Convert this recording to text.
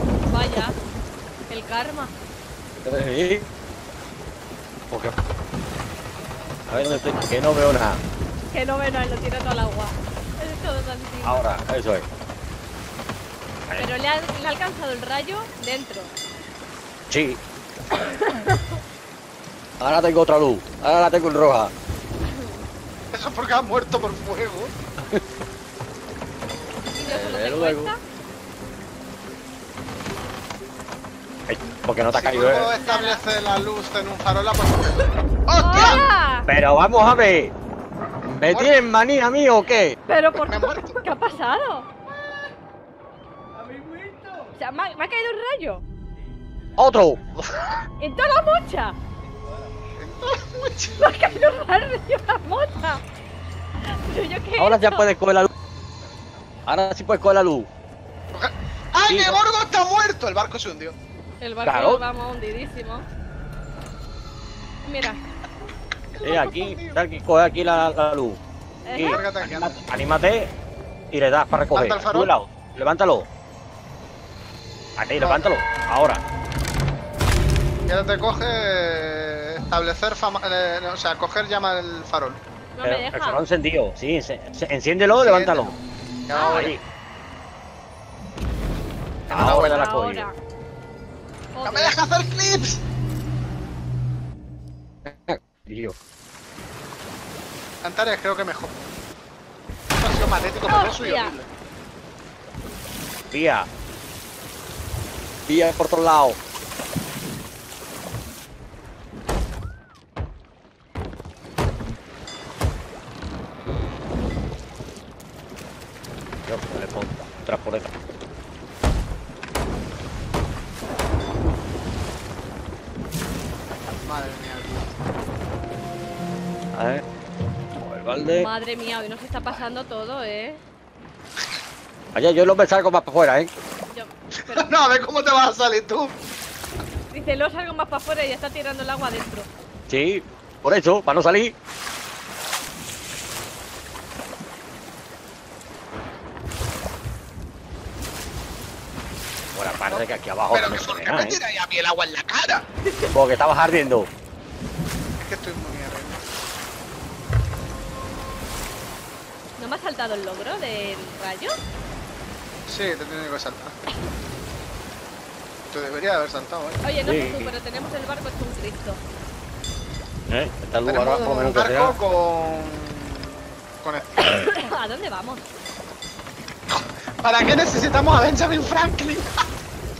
vaya. El karma. Sí. Porque... A ver dónde estoy, que no veo nada. Que no ve nada, lo tira todo el agua. Es todo tan simple. Ahora, eso es. Pero le ha, le ha alcanzado el rayo dentro. Sí. Ahora tengo otra luz. Ahora la tengo en roja. Eso es porque ha muerto por fuego. Y te luego. porque no te ha Si caído, ¿eh? establece la luz en un farola, pues... ¡Hostia! ¡Hola! Pero vamos a ver. ¿Me tienen manía a mí o qué? Pero por. ¿Qué ha pasado? O sea, ¿me ha, me ha caído un rayo. ¡Otro! En toda la mocha. Me ha caído un rayo en la mocha. Pero yo qué Ahora ya puedes coger la luz. Ahora sí puedes coger la luz. ¡Ah, Sí, que no. Gorgo está muerto! El barco se hundió. El barco Claro. vamos hundidísimo. Mira. Eh, aquí, aquí, coge aquí la, la luz. Aquí, anda. anímate, anímate y le das para recoger. Levanta el lado, Levántalo. Aquí, levántalo. Ahora. Y ahora te coge eh, establecer fama, eh, no, o sea, coger llama el farol. No Pero me el deja. farol encendido. Sí, enci- enci- enciéndelo, levántalo. Ya Ah, voy. Ahí. Ahora la. Ahora. ¡No me deja hacer clips! Tío. Antares creo que mejor. Esto ha sido magnético, penoso y horrible. Vía. Vía por todos lados. Yo le por detrás. Madre mía. A ver. El balde. Madre mía, hoy nos está pasando todo, ¿eh? Oye, yo me salgo más para afuera, ¿eh? Yo, pero No, a ver cómo te vas a salir tú. dice, lo salgo más para afuera y ya está tirando el agua adentro. Sí, por eso, para no salir. Bueno, parece que aquí abajo Pero no que se por qué me ¿eh? tiráis a mí el agua en la cara. Porque estabas ardiendo. Es que estoy muy mierda. ¿No me ha saltado el logro del rayo? Sí, te he tenido que saltar. Te debería haber saltado, eh. Oye, no Sí. sé tú, pero tenemos el barco hecho un Cristo. ¿Eh? Que sea. barco con... con esto. ¿A dónde vamos? ¿Para qué necesitamos a Benjamin Franklin?